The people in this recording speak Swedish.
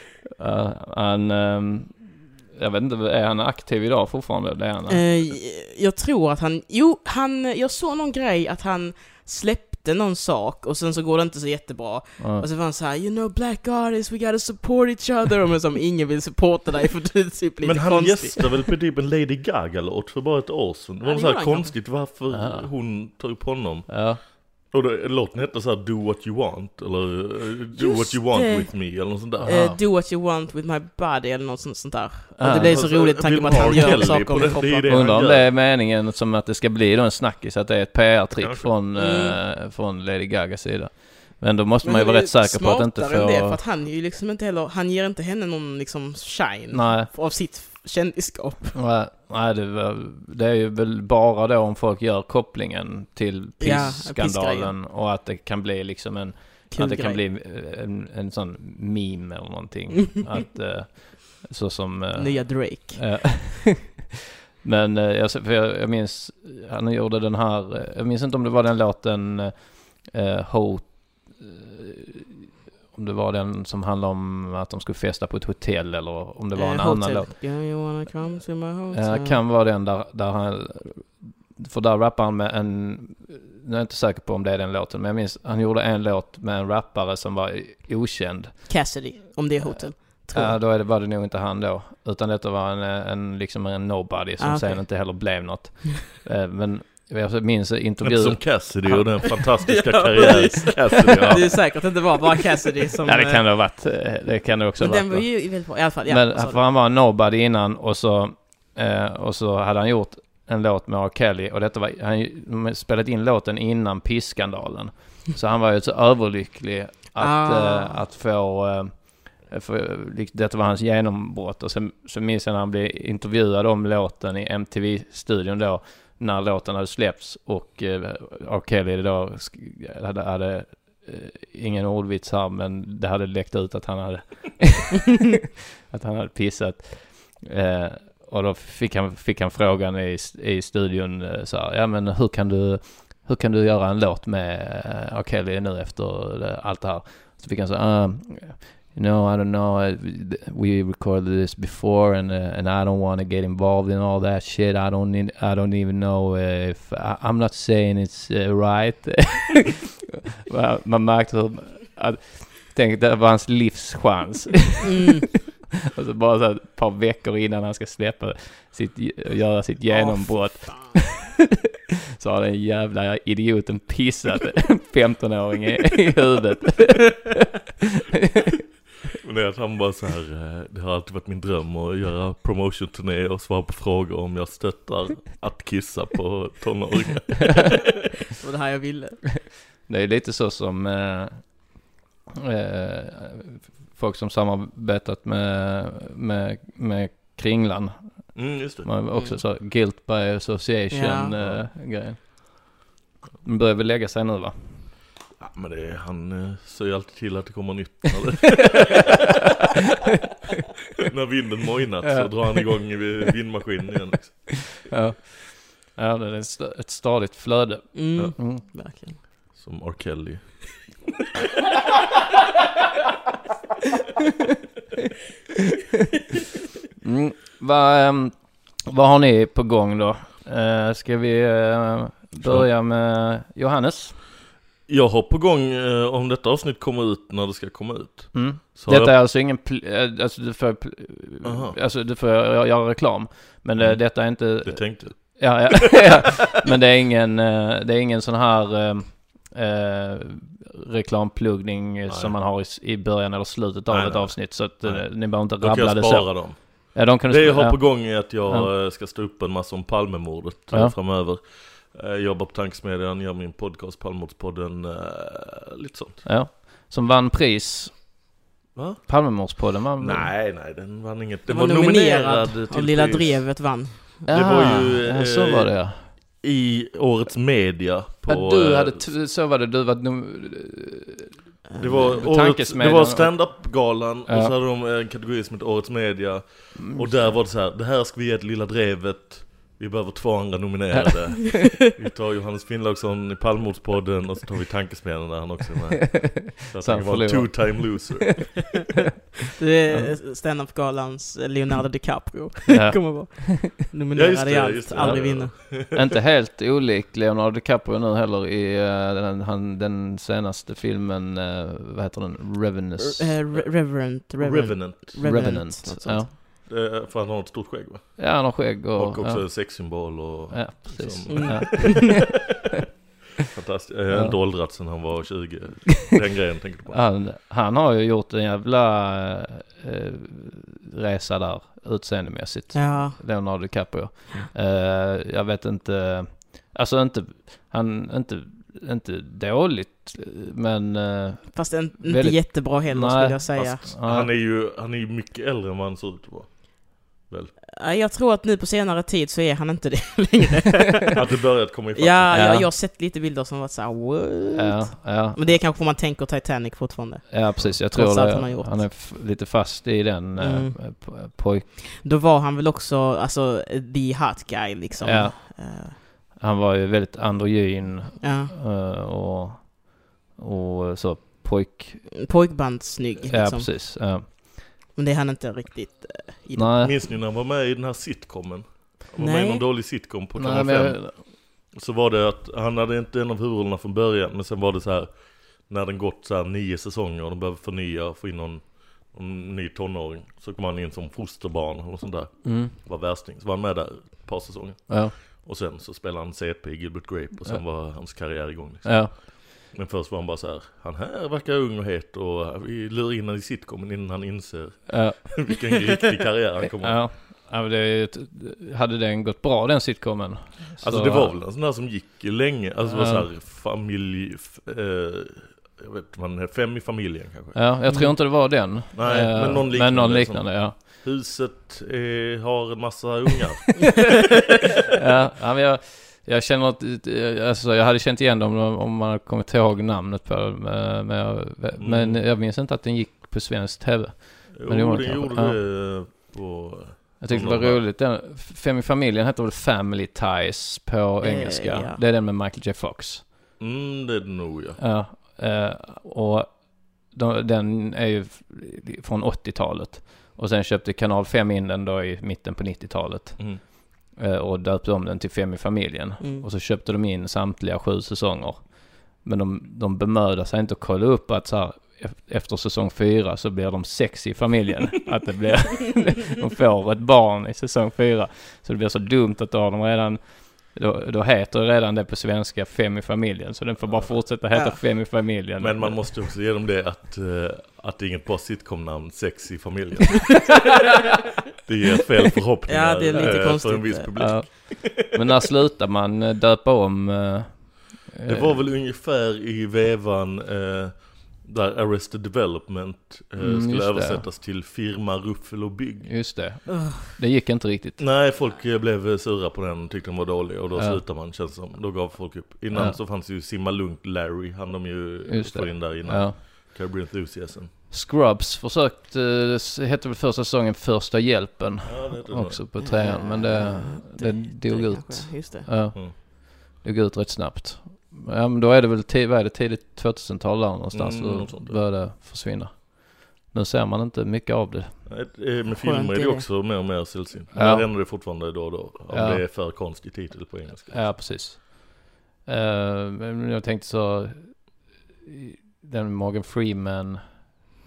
Ja, han, ehm, jag vet inte, är han aktiv idag fortfarande? Det är han. Eh, jag tror att han, jo, han, jag såg någon grej att han släppte någon sak och sen så går det inte så jättebra. Ja. Och så var han såhär, you know black artists, we gotta support each other. Men som ingen vill supporta dig för du är typ lite Men han konstig. gästade väl på typ en Lady Gaga-låt för bara ett år sedan? Det var Ja, så här gjorde han konstigt varför hon tar upp honom. Ja. Och då, låten hette så här Do What You Want, eller eh, Do Just What You Want det. With Me, eller något sånt där. Eh, do what you want with my body eller något sånt, sånt där. Och det blir så Alltså, roligt tanke vill på att han gör Kelly saker med det- det är kroppen. Undrar om det är meningen som att det ska bli då en snackis, att det är ett PR-trick från, Mm. eh, från Lady Gagas sida. Men då måste Men man ju vara rätt säker på att inte smartare än det, för få... att han är ju liksom inte heller, han ger inte henne någon liksom shine Nej. av sitt kändisskap. Nej, nej det, det är ju väl bara då om folk gör kopplingen till Ja, PIS-skandalen och att det kan bli liksom en, Kul att det kan grej. bli en, en sån meme eller någonting. att, eh, så som... eh, Nya Drake. eh, Men eh, jag, för jag, jag minns, han gjorde den här, eh, jag minns inte om det var den låten eh, Ho, eh, om det var den som handlade om att de skulle festa på ett hotell eller om det var en Eh, annan hotel. låt. My hotel? Ja, kan vara den där, där han... För där rappar han med en... Nu är jag inte säker på om det är den låten, men jag minns han gjorde en låt med en rappare som var okänd. Cassidy, om det är hotel. Tror Ja, jag. då är det, var det nog inte han då. Utan detta var en, en liksom en nobody som Ah, okej. sen inte heller blev något. Eh, men jag minns intervjuer. Inte som Cassidy och den fantastiska Ja, karriären precis. Cassidy har Det är säkert inte var bara Cassidy som... Ja, det eh, kan det ha varit. eh, Det kan det också ha Men den varit. var ju väldigt bra i alla fall. Ja, Men för han var en nobody innan och så, eh, och så hade han gjort en låt med R. Kelly och detta var, han spelat in låten innan pisskandalen. Så han var ju så överlycklig att, Ah. eh, att få, eh, för, detta var hans genombrott och sen så minns jag när han blev intervjuad om låten i MTV-studion då när låten hade släppts och eh, R. Kelly då hade, hade eh, ingen ordvits här men det hade läckt ut att han hade att han hade pissat. Eh, och då fick han, fick han frågan i, i studion eh, så här, ja men hur kan du, hur kan du göra en låt med eh, R. Kelly nu efter allt det här? Så fick han så här, you know, I don't know, we recorded this before and, uh, and I don't want to get involved in all that shit. I don't, need, I don't even know if, I, I'm not saying it's uh, right. Man- märkte att, tänk, det var hans livschans. Mm. Och så bara så ett par veckor innan han ska släppa sitt, göra sitt genombrott. så har den jävla idioten pissat en 15-åring i, i huvudet. Men det är att han bara så här, eh, det har alltid varit min dröm att göra promotion-turné och svara på frågor om jag stöttar att kissa på tonåringar. Det var det här jag ville. Det är lite så som eh, eh, folk som samarbetat med, med, med Kringlan. Mm, just det. Man också Mm. så guilt by association Ja. eh, grejen. Den börjar väl lägga sig nu va? Ja, men det han eh, säger alltid till att det kommer nytt. När, det- när vinden mojnat så Ja. drar han igång i- vindmaskinen igen. Liksom. Ja. Ja, det är ett st- ett stadigt flöde. Mm. Mm. Verkligen. Som R. Kelly. Mm. Vad, ehm, vad har ni på gång då? Uh, ska vi eh, börja med Johannes? Jag har på gång, eh, om detta avsnitt kommer ut när det ska komma ut. Mm. Så har Detta jag, är alltså ingen, pl- eh, alltså du får, Aha. alltså du får göra, göra reklam. Men det, Mm. detta är inte, det tänkte jag. ja, ja, ja, men det är ingen, eh, det är ingen sån här eh, eh, reklampluggning Nej. som man har i, s- i början eller slutet av Nej, ett nej. avsnitt. Så att eh, Nej. ni behöver inte Då kan rabbla jag det spara så. dem. Ja, de kan du Det jag har på gång är att jag Ja. eh, ska stå upp en massa om Palmemordet eh, Ja. framöver. Eh, Jobbar på Tankesmedjan, gör min podcast Palmemordspodden, eh, lite sånt. Ja. Som vann pris. Va? Palmemordspodden vann? Nej, nej, den vann inget. Den Den var nominerad till och Lilla pris Drevet vann. Det var ju, ja, så eh, var det ja. i årets media på... ja du eh, hade, så var det, du var Det var, Med årets, det var stand-up-galan Ja. och så hade de en kategori som heter Årets Media Och där var det så här, det här ska vi ge till Lilla Drevet Vi behöver två andra nominerade Vi tar Johannes Finnlaugsson i Palmemordspodden och så tar vi Tankesmedjan där han också är med Så att Så han var en two-time loser Det är stand-up-galans Leonardo DiCaprio. Ja. Kommer vara Ja, nominerad det, i allt, aldrig Ja, vinna. Inte helt olik Leonardo DiCaprio nu heller i eh, den, han, den senaste filmen, eh, vad heter den? Revenus? Eh, Re- Reverend, Reverend. Revenant Revenant. något sånt. Är För han har ett stort skägg va? ja, han har skägg och... Och också ja. en sexsymbol och Ja, precis. Som- Mm. Ja. fantastiskt Jag har Ja. inte åldrats sedan han var 20 Den grejen tänker du på? Han, han har ju gjort en jävla eh, resa där utseendemässigt. Ja, Leonardo DiCaprio. Eh, jag vet inte, alltså inte, han, inte, inte dåligt, men... eh, fast en, inte Väldigt- jättebra heller Nej, skulle jag säga. Fast Ja. han är ju han är ju mycket äldre än vad han ser ut att vara Ja, Jag tror att nu på senare tid så är han inte det längre. Att det börjat komma ifatt ja, Ja. Jag, jag har sett lite bilder som varit såhär what? ja, ja, Men det är kanske för man tänker Titanic fortfarande. ja, precis. Jag tror det, han har gjort. han är lite fast i den eh, Mm. po- pojk... Då var han väl också, alltså, the hot guy liksom. Ja. Eh, Han var ju väldigt androgyn ja. eh, och, och så pojk... Pojkbandssnygg Ja, liksom. precis. Ja. Men det är han inte riktigt uh, i det. Nej, Minns ni när han var med i den här sitcomen? Han var med Nej. i någon dålig sitcom på nej kanal men 5. jag, Så var det att han hade inte en av huvudrollerna från början men sen var det så här När den gått så här nio säsonger och de behöver förnya och få in någon, någon ny tonåring Så kom han in som fosterbarn eller något sånt där mm, Var värsting, så var han med där ett par säsonger ja, Och sen så spelade han CP i Gilbert Grape och sen Ja. var hans karriär igång liksom. ja, Men först var han bara så här Han här verkar ung och het och vi lurar in honom i sitcomen innan han inser ja, vilken riktig karriär han kommer ha ja. ja men det, hade den gått bra den sitcomen? Alltså så- det var väl en sån där som gick länge, alltså det var Ja. så här familj, f- eh, jag vet är, fem i familjen kanske. Ja, jag tror inte det var den. Nej, Eh, men någon Men liknande någon som- liknande, ja. Huset eh, har en massa ungar. ja, ja, men jag, jag känner att, eh, alltså jag hade känt igen dem om man hade kommit ihåg namnet på dem. eh, Men jag, men jag minns inte att den gick på svensk tv. Jo, Men det var den gjorde ja. det på... Jag tyckte det var roligt. Den, Fem i familjen heter väl Family Ties på Eh, engelska. ja. Det är den med Michael J Fox. Mm, det är det nog ja. Ja, eh, och de, den är ju från 80-talet. Och sen köpte Kanal 5 in den då i mitten på 90-talet. Mm. Eh, och döpte om den till Fem i familjen. Mm. Och så köpte de in samtliga sju säsonger. Men de, de bemödar sig inte att kolla upp att så här, ef- efter säsong fyra så blir de sex i familjen. att det blir, de får ett barn i säsong fyra. Så det blir så dumt att då har de redan, då, då heter redan det på svenska Fem i familjen. Så den får bara fortsätta heta Ja. Fem i familjen. Men man måste också ge dem det att, eh, att det är inget bra sitcom-namn, Sex i familjen. det ger fel förhoppningar Ja, det är lite eh, för konstigt, en viss publik. Ja. Men när slutar man eh, döpa om? Det var väl ungefär i vevan där Arrested Development eh, Mm, skulle just det. översättas till Firma Ruffel och Bygg. Just det. Det gick inte riktigt. Nej, folk eh, blev sura på den tyckte den var dålig och då Ja. slutade man känns som. Då gav folk upp. Innan Ja. så fanns ju Simma Lugnt Larry, han de ju Just det. få in där innan. Ja. Your Enthusiasm. Scrubs försökte, eh, hette väl första säsongen Första hjälpen Ja, det det också på trean. Men det, det dog ut. kanske, Just det. Ja, Mm. dog ut rätt snabbt. Ja men då är det väl, vad är det, tidigt 2000-tal där någonstans. Mm, så började det försvinna. Nu ser man inte mycket av det. Nej, eh, Med filmer är det det. också mer och mer sällsynt. Ja. där händer det fortfarande då och då. Om Ja. det är för konstig titel på engelska. Ja, precis. Men jag tänkte så, den Morgan Freeman,